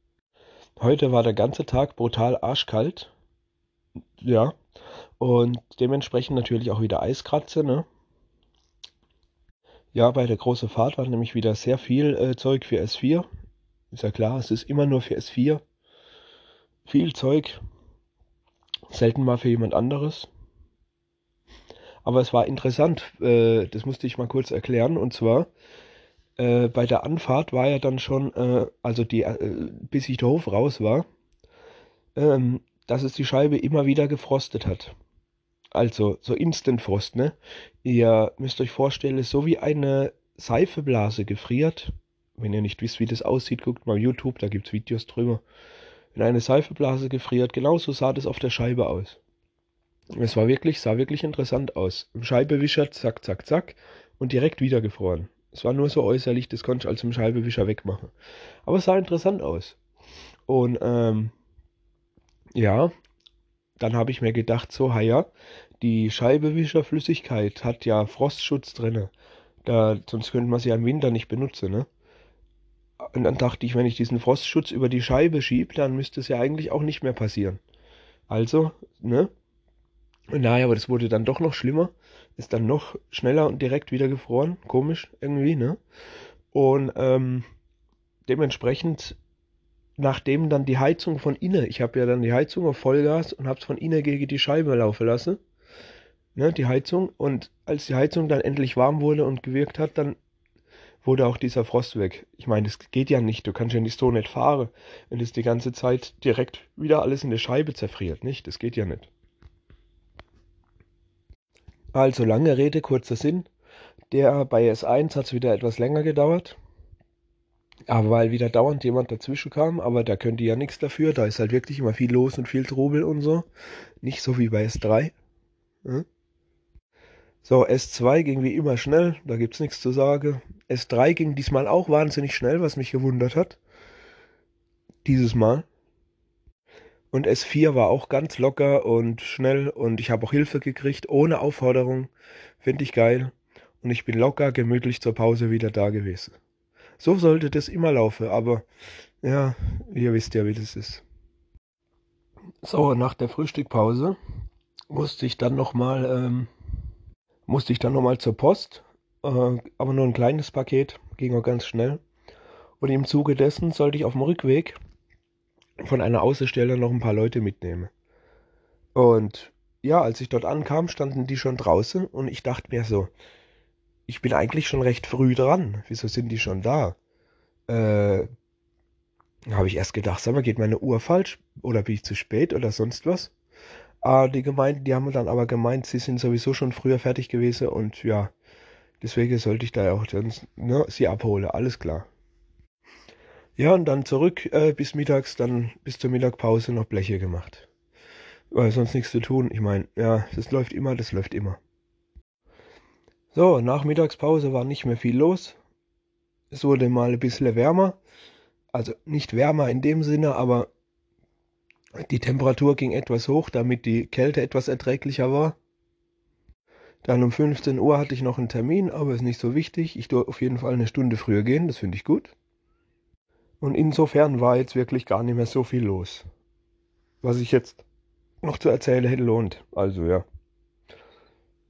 Heute war der ganze Tag brutal arschkalt. Ja. Und dementsprechend natürlich auch wieder Eiskratze, ne? Ja, bei der großen Fahrt war nämlich wieder sehr viel äh, Zeug für S4. Ist ja klar, es ist immer nur für S4. Viel Zeug. Selten mal für jemand anderes. Aber es war interessant, äh, das musste ich mal kurz erklären. Und zwar, äh, bei der Anfahrt war ja dann schon, äh, also die, äh, bis ich der Hof raus war, ähm, dass es die Scheibe immer wieder gefrostet hat. Also so Instant-Frost, ne? Ihr müsst euch vorstellen, so wie eine Seifeblase gefriert. Wenn ihr nicht wisst, wie das aussieht, guckt mal YouTube, da gibt es Videos drüber. Wenn eine Seifeblase gefriert, genauso sah das auf der Scheibe aus. Es war wirklich, sah wirklich interessant aus. Scheibewischer, zack, zack, zack und direkt wieder gefroren. Es war nur so äußerlich, das konnte ich als im Scheibewischer wegmachen. Aber es sah interessant aus. Und ähm, ja, dann habe ich mir gedacht, so, ja, die Scheibewischerflüssigkeit hat ja Frostschutz drin. Da, sonst könnte man sie ja im Winter nicht benutzen, ne? Und dann dachte ich, wenn ich diesen Frostschutz über die Scheibe schiebe, dann müsste es ja eigentlich auch nicht mehr passieren. Also, ne? Naja, aber das wurde dann doch noch schlimmer. Ist dann noch schneller und direkt wieder gefroren. Komisch irgendwie, ne? Und ähm, dementsprechend, nachdem dann die Heizung von innen, ich habe ja dann die Heizung auf Vollgas und habe es von innen gegen die Scheibe laufen lassen. Ne, die Heizung. Und als die Heizung dann endlich warm wurde und gewirkt hat, dann wurde auch dieser Frost weg. Ich meine, das geht ja nicht. Du kannst ja nicht so nicht fahren, wenn es die ganze Zeit direkt wieder alles in der Scheibe zerfriert, nicht? Das geht ja nicht. Also lange Rede, kurzer Sinn. Der bei S1 hat es wieder etwas länger gedauert. Aber weil wieder dauernd jemand dazwischen kam, aber da könnte ja nichts dafür. Da ist halt wirklich immer viel los und viel Trubel und so. Nicht so wie bei S3. Hm? So, S2 ging wie immer schnell, da gibt's nichts zu sagen. S3 ging diesmal auch wahnsinnig schnell, was mich gewundert hat. Dieses Mal. Und S4 war auch ganz locker und schnell und ich habe auch Hilfe gekriegt, ohne Aufforderung. Finde ich geil. Und ich bin locker, gemütlich zur Pause wieder da gewesen. So sollte das immer laufen, aber ja, ihr wisst ja, wie das ist. So, nach der Frühstückpause musste ich dann nochmal, ähm, musste ich dann nochmal zur Post, äh, aber nur ein kleines Paket, ging auch ganz schnell. Und im Zuge dessen sollte ich auf dem Rückweg von einer Außenstelle noch ein paar Leute mitnehme. Und ja, als ich dort ankam, standen die schon draußen und ich dachte mir so, ich bin eigentlich schon recht früh dran. Wieso sind die schon da? Äh, habe ich erst gedacht, sag mal, geht meine Uhr falsch oder bin ich zu spät oder sonst was? Ah, die Gemeinden, die haben dann aber gemeint, sie sind sowieso schon früher fertig gewesen und ja, deswegen sollte ich da auch dann, ne, sie abholen, alles klar. Ja, und dann zurück äh, bis mittags, dann bis zur Mittagpause noch Bleche gemacht. Weil sonst nichts zu tun. Ich meine, ja, das läuft immer, das läuft immer. So, nach Mittagspause war nicht mehr viel los. Es wurde mal ein bisschen wärmer. Also nicht wärmer in dem Sinne, aber die Temperatur ging etwas hoch, damit die Kälte etwas erträglicher war. Dann um 15 Uhr hatte ich noch einen Termin, aber ist nicht so wichtig. Ich durfte auf jeden Fall eine Stunde früher gehen, das finde ich gut. Und insofern war jetzt wirklich gar nicht mehr so viel los. Was ich jetzt noch zu erzählen hätte lohnt. Also ja.